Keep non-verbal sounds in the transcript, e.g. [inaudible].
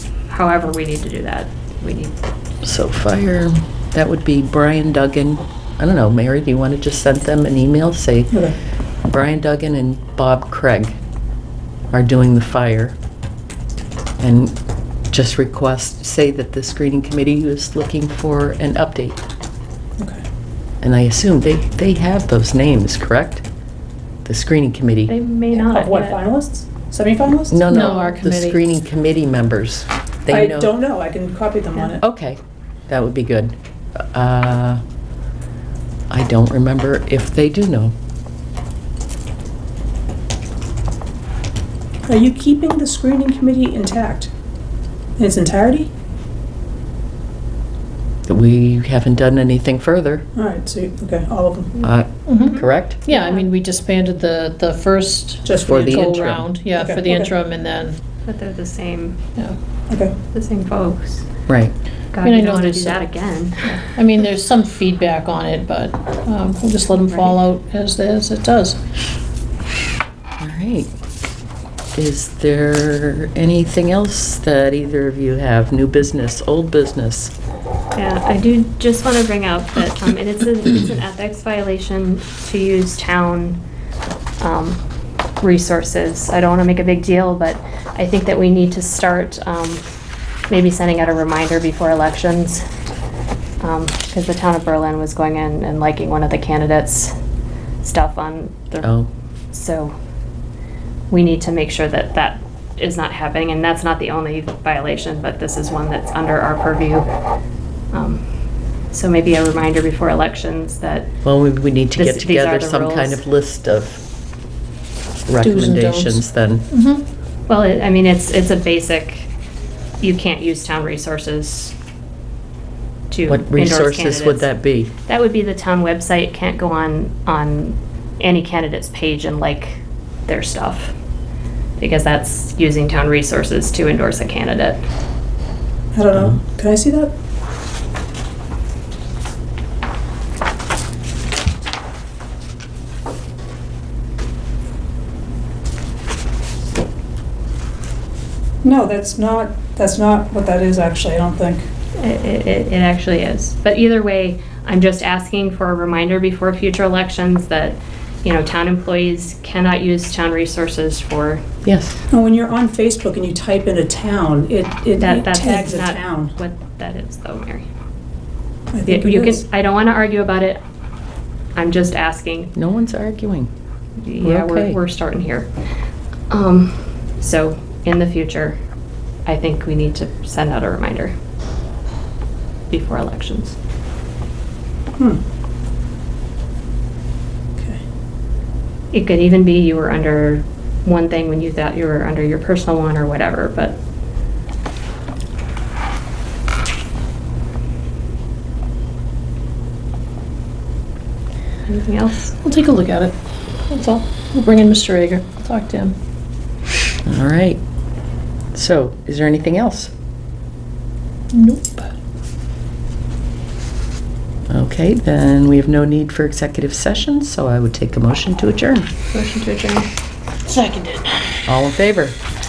however we need to do that, we need, So fire, that would be Brian Duggan. I don't know, Mary, do you want to just send them an email? Say, Okay. Brian Duggan and Bob Craig are doing the fire. And just request, say that the screening committee is looking for an update. Okay. And I assume they, they have those names, correct? The screening committee? they may not. Of what, yet. finalists? Semi-finalists? No, No, no, our the committee. screening committee members. They I don't know, I can copy them on Yeah. it. Okay, that would be good. Uh, I don't remember if they do know. Are you keeping the screening committee intact? In its entirety? We haven't done anything further, All right, so, you- okay, all of them, uh, Mhm. correct? Yeah, I mean, we disbanded the, the first just for For the- the, interim. go-round, yeah, Okay. for the Okay. interim, and then, But they're the same, yeah. okay. the same folks. Right. God, mean, I you know don't want to there's do a- that again. [laughs] I mean, there's some feedback on it, but um, we'll just let them fall out as, as it does. All right. Is there anything else that either of you have? New business, old business? Yeah, I do just want to bring up that, um, and it's, a- it's an ethics violation to use town, um, resources. I don't want to make a big deal, but I think that we need to start, um, maybe sending out a reminder before elections. Um, because the town of Berlin was going in and liking one of the candidates' stuff on their Oh, so we need to make sure that that is not happening, and that's not the only violation, but this is one that's under our purview. Um, So maybe a reminder before elections that, well, we- we need to This- get these are together the some kind rules. of list of and don'ts. recommendations then. Mhm. well, it- I mean, it's, it's a basic, you can't use town resources to What endorse resources candidates. would that be? That would be the town website, can't go on, on any candidate's page and like their stuff. Because that's using town resources to endorse a candidate. I don't know, Uh-huh. can I see that? No, that's not, that's not what that is actually, I don't think. It, it, it actually is. But either way, I'm just asking for a reminder before future elections that, you know, town employees cannot use town resources for, Yes. And when you're on Facebook and you type in a town, it, it that, that's tags a not town. what that is though, Mary. I think You it can, is. I don't want to argue about it. I'm just asking. No one's arguing. Yeah, we're, okay. we're starting here. Um, so in the future, I think we need to send out a reminder before elections. Hmm. Okay. It could even be you were under one thing when you thought you were under your personal one or whatever, but anything else? We'll take a look at it, that's all. We'll bring in Mr. Ager, talk to him. All right. So, is there anything else? Nope. Okay, then we have no need for executive session, so I would take a motion to adjourn. Motion to adjourn. Seconded. All in favor?